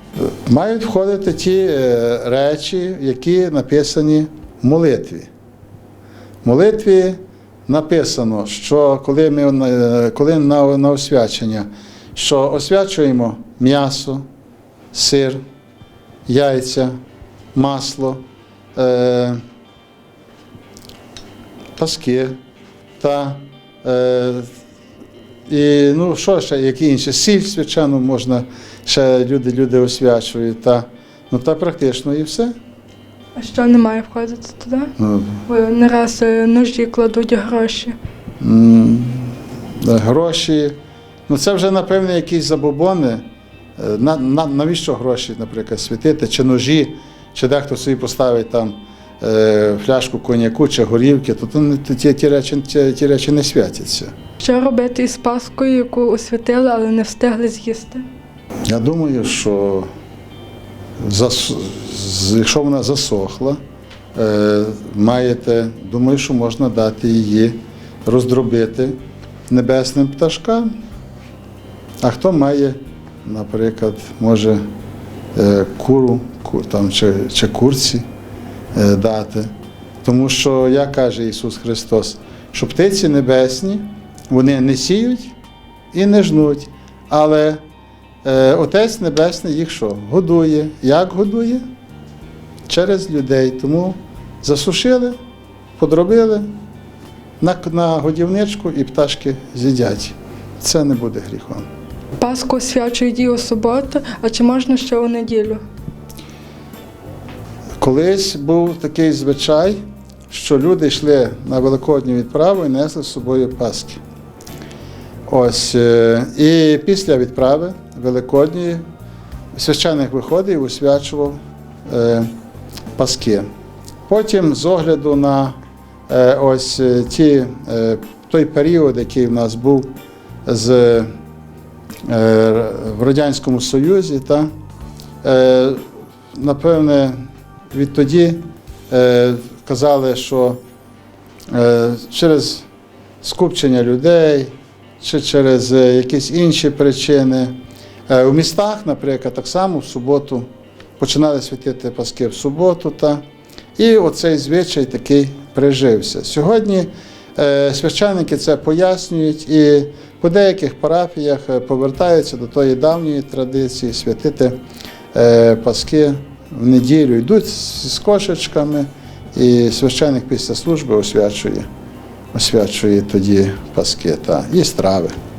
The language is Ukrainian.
Мають входити ті е, речі, які написані молитві. В молитві написано, що коли ми е, коли на, на освячення, що освячуємо м'ясо, сир, яйця, масло, е, паски та е, і ну, що ще, які інші? Сіль, звичайно, можна ще люди, люди освячують. Та, ну, та практично і все. А що не має входити туди? Ну, Бо не раз е, ножі кладуть гроші. м, гроші. Ну, це вже, напевне, якісь забобони. Е, На, на, навіщо гроші, наприклад, світити, чи ножі, чи дехто собі поставить там е, фляжку коньяку чи горівки, то, то не- ті, ті, речі, ті, ті речі не святяться. Що робити із Паскою, яку освятили, але не встигли з'їсти? Я думаю, що якщо вона засохла, е, маєте, думаю, що можна дати її роздробити небесним пташкам. А хто має, наприклад, може е, куру ку- там, чи, чи курці е, дати. Тому що, як каже Ісус Христос, що птиці небесні, вони не сіють і не жнуть, але Отець Небесний їх що? Годує. Як годує? Через людей. Тому засушили, подробили на, на годівничку і пташки з'їдять. Це не буде гріхом. Пасху освячують і у суботу, а чи можна ще у неділю? Колись був такий звичай, що люди йшли на великодню відправу і несли з собою Пасхи. Ось, е, і після відправи Великодньої священик виходив і освячував е, Паски. Потім, з огляду на е, ось е, ті, той період, який в нас був з, в Радянському Союзі, та, напевне, відтоді казали, що через скупчення людей чи через якісь інші причини. Е, У містах, наприклад, так само в суботу починали святити Паски в суботу. Та, і оцей звичай такий прижився. Сьогодні е, священники це пояснюють і по деяких парафіях е, повертаються до тої давньої традиції святити Паски в неділю. Йдуть з кошечками, і священик після служби освячує, освячує тоді Паски та і страви